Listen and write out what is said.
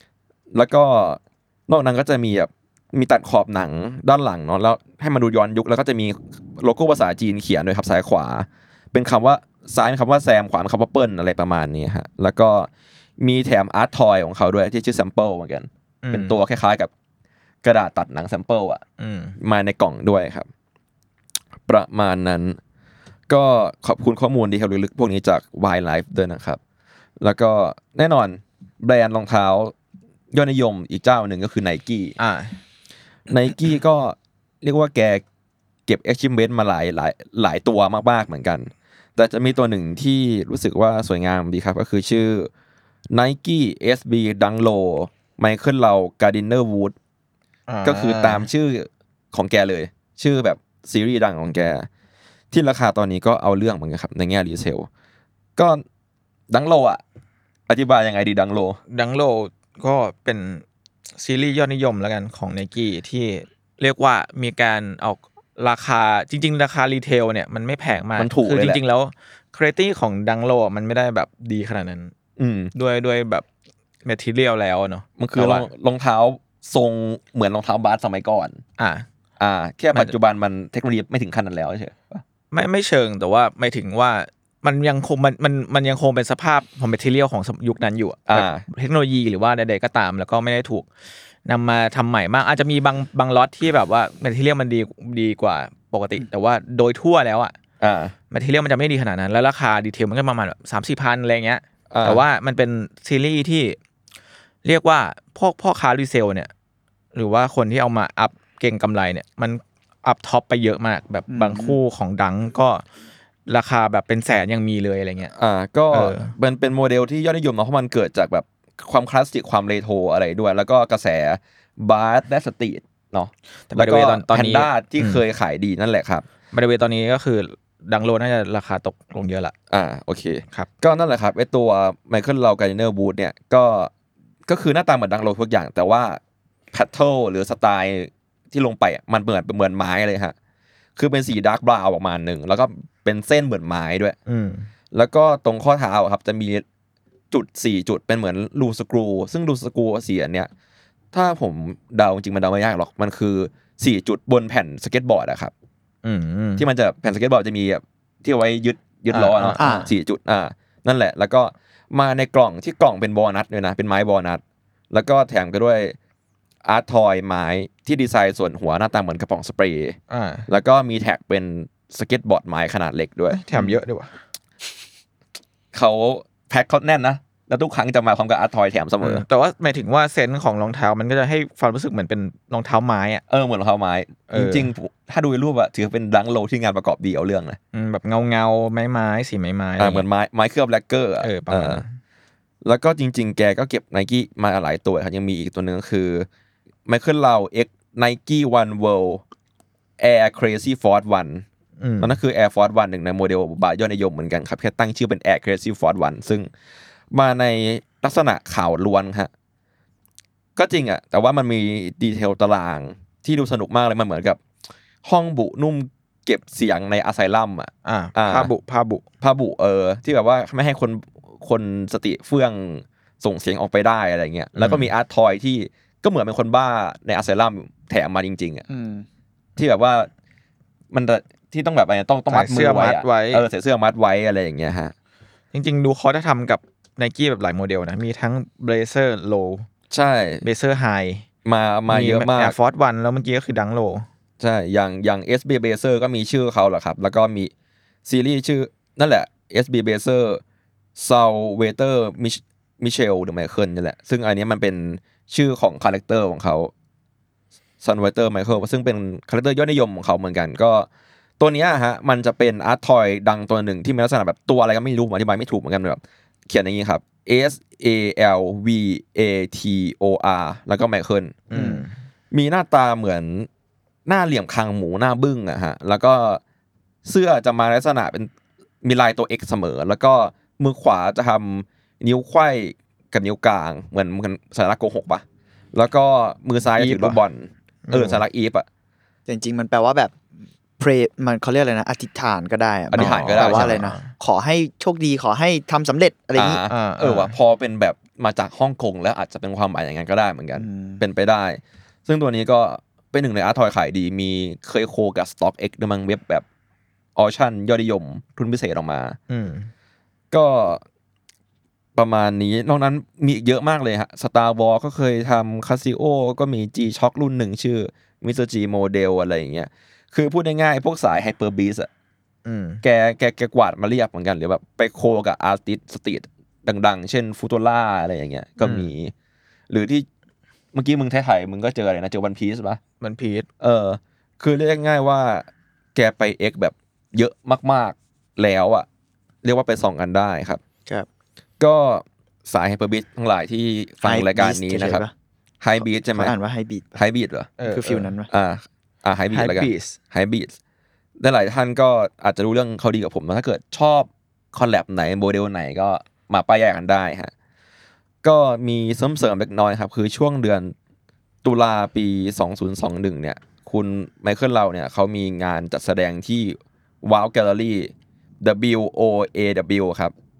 แล้วก็นอกนั้นก็จะมีแบบมีตัดขอบหนังด้านหลังเนาะแล้วให้มาดูย้อนยุคแล้วก็จะมีโลโก้ภาษาจีนเขียนโดวยครับซ้ายขวา เป็นคำว่าซ้ายเป็นคำว่าแซมขวาเป็นคำว่าเปิ้ลอะไรประมาณนี้ฮะแล้วก็มีแถมอาร์ตทอยของเขาด้วยที่ชื่อแซมเปิลเหมือนกัน เป็นตัวคล้ายๆกับกระดาษตัดหนังแซมเปิลอะ อืม มาในกล่องด้วยครับ ประมาณนั้น ก็ขอบคุณข้อมูลดีเทลลึกๆพวกนี้จาก Wildlife ด้วยนะครับ แล้วก็แน่นอนแบรนด์รองเท้ายอดนิยมอีกเจ้าหนึ่งก็คือ n i กี้ อ่า ไนกี้ก็เรียกว่าแกเก็บ achievement มาหลายหลายหลายตัวมากๆเหมือนกัน แต่จะมีตัวหนึ่งที่รู้สึกว่าสวยงามดีครับ ก็คือชื่อ Nike SB Dunk Low Michael Lau Gardiner Wood ก็คือตามชื่อของแกเลย ชื่อแบบซีรีส์ดังของแก ที่ราคาตอนนี้ก็เอาเรื่องเหมือนกันครับ ในแง่รีเซล ก็ดังโลอ่ะ อธิบายยังไงดีดังโล ดังโลก็เป็นซีรีส์ยอดนิยมแล้วกันของไนกี้ที่เรียกว่ามีการเอาราคาจริง ๆ ราคารีเทลเนี่ยมันไม่แพงมาก มันถูก คือ เลย จ แหละ ริง ๆ แล้วคร a ตี้ของดังโลมันไม่ได้แบบดีขนาดนั้น อืม ด้วยด้วยแบบแมทเรียลแล้วอะเนาะ มันคือ แต่ ร ว่า องรองเท้าทรงเหมือนรองเท้าบาสสมัยก่อน อ่า อ่า แค่ปัจจุบันมันเทคโนโลยีไม่ถึงขั้นนั้นแล้วใช่ปะ ไม่ไม่เชิงแต่ว่าไม่ถึงว่ามันยังคงมันมันมันยังคงเป็นสภาพของแมทเรียลของยุคนั้นอยู่อะ อ่า เทคโนโลยีหรือว่าใดๆก็ตาม แล้วก็ไม่ได้ถูกนำมาทำใหม่มาก อาจจะมีบางบางล็อตที่แบบว่าแมทเรียลมันดีดีกว่าปกติ แต่ว่าโดยทั่วแล้วอะ อ่า แมทเรียลมันจะไม่ดีขนาดนั้น แล้วราคาดีเทลมันก็ประมาณสามสี่พันอะไรเงี้ย อ่า แต่ว่ามันเป็นซีรีส์ที่เรียกว่าพวกพ่อค้ารีเซลเนี่ย หรือว่าคนที่เอามาอัพเก่งกำไรเนี่ย มันอัพท็อปไปเยอะมาก แบบบางคู่ของดังก็ราคาแบบเป็นแสนยังมีเลยอะไรเงี้ย อ่าก็ เออ มันเป็นโมเดลที่ยอดนิยมเนาะเพราะมันเกิดจากแบบความคลาสสิกความเรโทรอะไรด้วย แล้วก็กระแสบาสและสตรีทเนาะ แต่ แล้วก็ by the way แพนด้าที่เคยขายดีนั่นแหละครับ บริเวณตอนนี้ก็คือดังโลน่าจะราคาตกลงเยอะละ อ่าโอเค ครับ ก็นั่นแหละครับไอตัวไมเคิลเราการเนอร์บูธเนี่ยก็ก็คือหน้าตาเหมือนดังโลทุกอย่าง แต่ว่าแพทเทิลหรือสไตล์ที่ลงไปอะมันเหมือนเหมือนไม้เลยฮะ คือเป็นสีดาร์กบราวน์ประมาณหนึ่ง แล้วก็เป็นเส้นเหมือนไม้ด้วย อืม แล้วก็ตรงข้อเท้าอะครับจะมีจุด 4 จุดเป็นเหมือนรูสกรู ซึ่งรูสกรูสีอันเนี้ยถ้าผมเดาจริงๆมันเดาไม่ยากหรอกมันคือ 4 จุดบนแผ่นสเก็ตบอร์ดอะครับ อืม ที่มันจะแผ่นสเก็ตบอร์ดจะมีแบบที่เอาไว้ยึดยึดล้อเนาะ อ่า สี่จุดอ่านั่นแหละ แล้วก็มาในกล่องที่กล่องเป็นบอนัทด้วยนะเป็นไม้บอนัทแล้วก็แถมก็ด้วยอาร์ตทอยไม้ที่ดีไซน์ส่วนหัวหน้าตาเหมือนกระป๋องสเปรย์ อ่า แล้วก็มีแท็กเป็นสเก็ตบอร์ดไม้ขนาดเล็กด้วย แถมเยอะด้วยว่ะ เขาแพ็คเขาแน่นนะ แล้วทุกครั้งจะมาพร้อมกับอาร์ตทอยแถมเสมอ แต่ว่าหมายถึงว่าเซนส์ของรองเท้ามันก็จะให้ความรู้สึกเหมือนเป็นรองเท้าไม้อ่ะ เออเหมือนรองเท้าไม้ เออ จริงๆ ถ้าดูในรูปอะถือเป็นดังโลที่งานประกอบดีเอาเรื่องนะ อืมแบบเงาเงาๆไม้ไม้ๆสีไม้ไม้ อ่าเหมือนไม้ไม้เคลือบแลกเกอร์ะ เออประมาณ เออ นั้น แล้วก็จริง ๆ แกก็เก็บไนกี้มาหลายตัวครับยังมีอีกตัวหนึ่งก็คือไมเคิลเลาเอ็กไนกี้วันเวิลด์แอร์ครซี่ฟอร์ดวัน อืม นั่นก็คือ Air Force 1หนึ่งในโมเดลบายอดนิยมเหมือนกันครับแค่ตั้งชื่อเป็น Air Crazy Force 1ซึ่งมาในลักษณะข่าวล้วนฮะก็จริงอะแต่ว่ามันมีดีเทลตารางที่ดูสนุกมากเลยมันเหมือนกับ ห้องบุนุ่มเก็บเสียงในอาไซลัมอะ อ่า อ่า ผ้าบุผ้าบุ ผ้าบุเออ ที่แบบว่าไม่ให้คนคนสติเฟื่องส่งเสียงออกไปได้อะไรเงี้ยแล้วก็มีอาร์ตทอยที่ก็เหมือนเป็นคนบ้าในอาเซลัมแถมมาจริง ๆอ่ะ อืม ที่แบบว่ามันจะที่ต้องแบบอะไรต้องต้องมัด ใส่เสื้อมือไว้ มั อะ ดไว้ เออใส่เสื้อมัดไว้อะไรอย่างเงี้ยฮะ จริงๆ ดูเขาจะทำกับไนกี้แบบหลายโมเดลนะ มีทั้งเบรเซอร์โล ใช่ เบรเซอร์ไฮ มามาเยอะมาก แอร์ฟอร์ดวันแล้วเมื่อกี้ก็คือดังโล ใช่อย่างอย่าง SB Baser ก็มีชื่อเขาแหละครับ แล้วก็มีซีรีส์ชื่อนั่นแหละ SB Baser s a l v a t e r Michel หรือ Michael นี่แหละ ซึ่งอันนี้มันเป็นชื่อของคาแรคเตอร์ของเขา s u n w a t e r Michael ซึ่งเป็นคาแรคเตอร์ยอดนิยมของเขาเหมือนกัน ก็ตัวเนี้ยฮะ มันจะเป็นอาร์ตทอยดังตัวหนึ่งที่มีลักษณะแบบตัวอะไรก็ไม่รู้ผมอธิบายไม่ถูกเหมือนกันแบบเขียนอย่างนี้ครับ S A L V A T O R แล้วก็ Michael อืม มีหน้าตาเหมือนหน้าเหลี่ยมคางหมูหน้าบึ้งอะฮะ แล้วก็เสื้อจะมาลักษณะเป็นมีลายตัว X เสมอ แล้วก็มือขวาจะทำนิ้วไขว้กับนิ้วกลาง เหมือนเหมือนสัญลักษณ์โกหกปะแล้วก็มือซ้ายจะถือลูกบอลเออสัญลักษณ์อีฟอะ แต่จริงๆมันแปลว่าแบบ pray มันเขาเรียกอะไรนะ อธิษฐานก็ได้ะ อธิษฐานก็ได้ แปลว่าอะไร ใช่ไหม นะ ขอให้โชคดีขอให้ทำสำเร็จอะไรอย่างนี้ อ่า อ่า เออว่าพอเป็นแบบมาจากฮ่องกงแล้วอาจจะเป็นความหมายอย่างนั้นก็ได้เหมือนกัน อืม เป็นไปได้ ซึ่งตัวนี้ก็เป็นหนึ่งในอาร์ตทอยขายดีมีเคยโคกับ Stock X ด้วยมั้งเว็บแบบออชั่นยอดนิยมทุนพิเศษออกมา อืม ก็ประมาณนี้นอกนั้นมีอีกเยอะมากเลยฮะ Star Wars ก็เคยทำ Casio ก็มี G Shock รุ่นหนึ่งชื่อ Mr. G Model อะไรอย่างเงี้ยคือพูดง่ายๆพวกสาย Hyper Beast อะ อืม แกแกแกกวาดมาเรียบเหมือนกันหรือแบบไปโคกับอาร์ติสสตรีทดังๆ เช่นฟูโตล่าอะไรอย่างเงี้ยก็มี หรือที่เมื่อกี้มึงไทยๆมึงก็เจออะไรนะ เจอวันพีซปะ เหมันพีท เออ คือเรียกง่ายๆว่า แกไปเอ็กแบบเยอะมากๆแล้วอะเรียกว่าไปส่องกันได้ครับ ครับ ก็สายไฮเปอร์บิททั้งหลายที่ฟังรายการนี้นะครับไฮบีทใช่ไหม เขาอ่านว่าไฮบีด ไฮบีทเหรอ คือฟิลนั้นปะ อ่าอ่าไฮบีท ไฮ แล้วกัน ปีส ไฮบีดและหลายท่านก็อาจจะรู้เรื่องเขาดีกว่าผมนะถ้าเกิดชอบคอลแลบไหนโมเดลไหนก็มาป้ายแยกกันได้ฮะ ก็มีเสริมเสริมๆเล็กน้อยครับ คือช่วงเดือนตุลาปี 2021 เนี่ย คุณไมเคิลเราเนี่ยเขามีงานจัดแสดงที่ว้าวแกลเลอรี่ W O A W ครับ